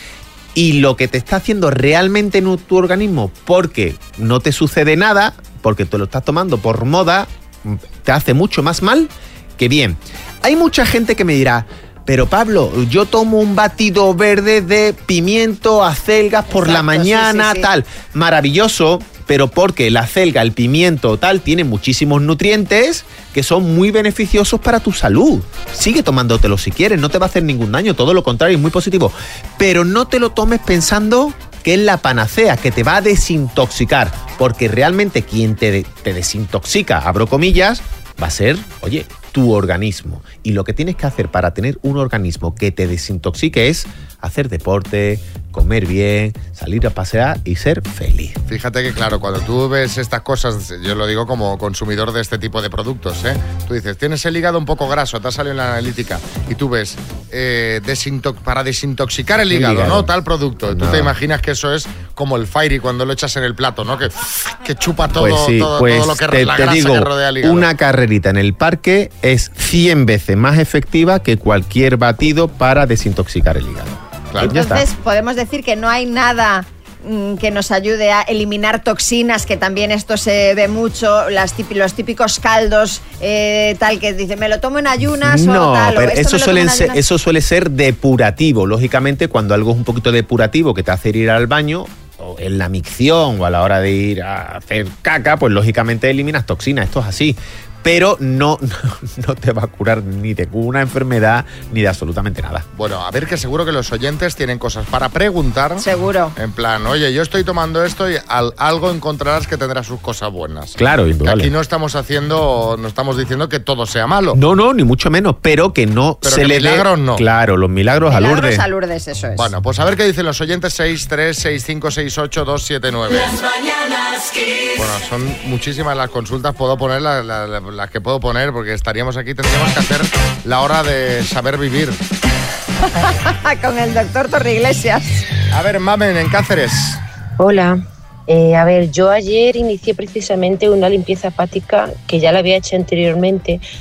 y lo que te está haciendo realmente en tu organismo porque no te sucede nada, porque te lo estás tomando por moda, te hace mucho más mal que bien. Hay mucha gente que me dirá, pero Pablo, yo tomo un batido verde de pimiento, acelgas por la Exacto, sí, mañana, sí, sí. tal. Maravilloso, pero porque la acelga, el pimiento, tal, tiene muchísimos nutrientes que son muy beneficiosos para tu salud. Sigue tomándotelo si quieres, no te va a hacer ningún daño, todo lo contrario, es muy positivo. Pero no te lo tomes pensando que es la panacea, que te va a desintoxicar, porque realmente quien te, de- te desintoxica, abro comillas, va a ser, oye, tu organismo. Y lo que tienes que hacer para tener un organismo que te desintoxique es hacer deporte, comer bien, salir a pasear y ser feliz. Fíjate que, claro, cuando tú ves estas cosas, yo lo digo como consumidor de este tipo de productos, ¿eh? Tú dices, tienes el hígado un poco graso, te ha salido en la analítica, y tú ves, eh, desintox- para desintoxicar el El hígado, hígado. ¿no? Tal producto. Tú No. te imaginas que eso es como el Fairy cuando lo echas en el plato, ¿no? Que, que chupa todo, pues sí, todo, pues todo lo que te, la te grasa digo, que rodea el hígado. una carrerita en el parque es 100 veces más efectiva que cualquier batido para desintoxicar el hígado. Ya está. Entonces podemos decir que no hay nada mm, que nos ayude a eliminar toxinas, que también esto se ve mucho, las típ- los típicos caldos, eh, tal que dice, me lo tomo en ayunas o No, tal. o pero esto eso, me lo tomo suelen en ser- ayunas. eso suele ser depurativo. Lógicamente, cuando algo es un poquito depurativo que te hace ir al baño, o en la micción o a la hora de ir a hacer caca, pues lógicamente eliminas toxinas. Esto es así. Pero no, no, te va a curar ni de una enfermedad ni de absolutamente nada. Bueno, a ver que seguro que los oyentes tienen cosas para preguntar. Seguro. En plan, oye, yo estoy tomando esto y al- algo encontrarás que tendrá sus cosas buenas. Claro, Que indudable. Aquí no estamos haciendo, no estamos diciendo que todo sea malo. No, no, ni mucho menos, pero que no Pero se que le dé- milagros no. Claro, los milagros, Milagros a Lourdes. a Lourdes, eso es. Bueno, pues a ver qué dicen los oyentes 636568279. Mañanas Kiss. Bueno, son muchísimas las consultas, puedo poner la- la- la- las que puedo poner porque estaríamos aquí, tendríamos que hacer la hora de saber vivir. Con el doctor Torriglesias. A ver, mamen, en Cáceres. Hola. Eh, a ver, yo ayer inicié precisamente una limpieza hepática que ya la había hecho anteriormente